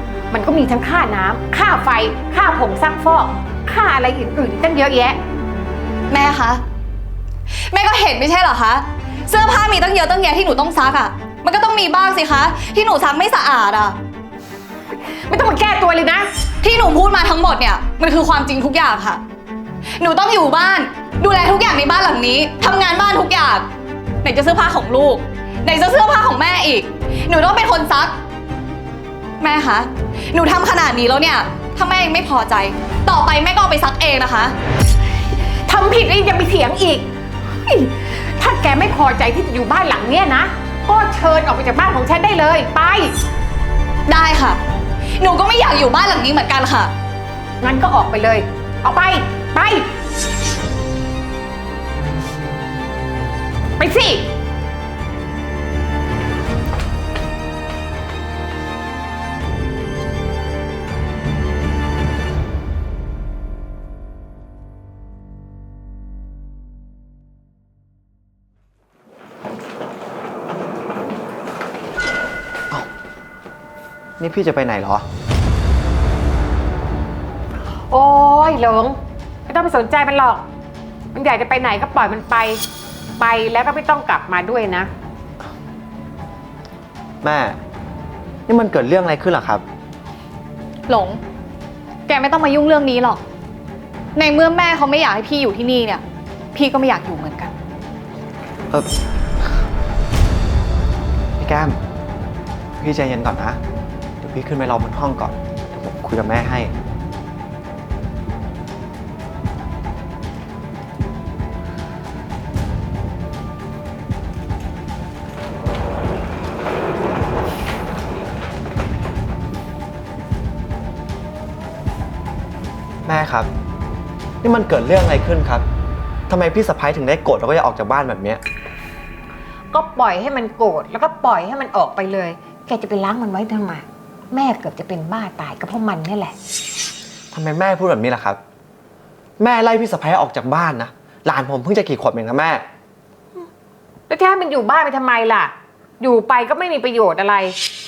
มันก็มีทั้งค่าน้ำค่าไฟ ค่าผงซักฟอก ค่าอะไรอื่นๆอีกตั้งเยอะแยะ แม่คะ แม่ก็เห็นไม่ใช่เหรอคะ เสื้อผ้ามีตั้งเยอะตั้งแยะที่หนูต้องซักอะ่ะมันก็ต้องมีบ้างสิคะ ที่หนูซักไม่สะอาดอะ่ะไม่ต้องมาแก้ตัวเลยนะ ที่หนูพูดมาทั้งหมดเนี่ย มันคือความจริงทุกอย่างค่ะ หนูต้องอยู่บ้าน ดูแลทุกอย่างในบ้านหลังนี้ทำงานบ้านทุกอย่าง ไหนจะเสื้อผ้าของลูก ไหนจะเสื้อผ้าของแม่อีก หนูต้องเป็นคนซัก แม่คะ หนูทำขนาดนี้แล้วเนี่ย ถ้าแม่ยังไม่พอใจ ต่อไปแม่ก็เอาไปซักเองนะคะ ทำผิดแล้วยังไปเถียงอีกเฮ้ยถ้าแกไม่พอใจที่จะอยู่บ้านหลังเนี้ยนะ ก็เชิญออกไปจากบ้านของฉันได้เลย ไป ได้ค่ะ หนูก็ไม่อยากอยู่บ้านหลังนี้เหมือนกันค่ะ งั้นก็ออกไปเลย ออกไป ไป สิ นี่พี่จะไปไหนเหรอ โอ้ยหลง ไม่ต้องไปสนใจมันหรอก มันอยากจะไปไหนก็ปล่อยมันไป ไปแล้วก็ไม่ต้องกลับมาด้วยนะ แม่ นี่มันเกิดเรื่องอะไรขึ้นเหรอครับ หลง แกไม่ต้องมายุ่งเรื่องนี้หรอก ในเมื่อแม่เขาไม่อยากให้พี่อยู่ที่นี่เนี่ย พี่ก็ไม่อยากอยู่เหมือนกัน เออพี่แก้ม พี่ใจเย็นก่อนนะ เดี๋ยวพี่ขึ้นไปรอบนห้องก่อน เดี๋ยวผมคุยกับแม่ให้ มันเกิดเรื่องอะไรขึ้นครับทำไมพี่สะพ้ายถึงได้โกรธแล้วก็อยากออกจากบ้านแบบเนี้ยก็ปล่อยให้มันโกรธแล้วก็ปล่อยให้มันออกไปเลย แกจะไปล้างมันไว้ทำไมแม่เกือบจะเป็นบ้าตายก็เพราะมันนี่แหละ ทำไมแม่พูดแบบนี้ล่ะครับ แม่ไล่พี่สะพ้ายออกจากบ้านนะหลานผมเพิ่งจะกี่ขวบเองนะแม่ แล้วถ้ามันอยู่บ้านไปทำไมล่ะ อยู่ไปก็ไม่มีประโยชน์อะไร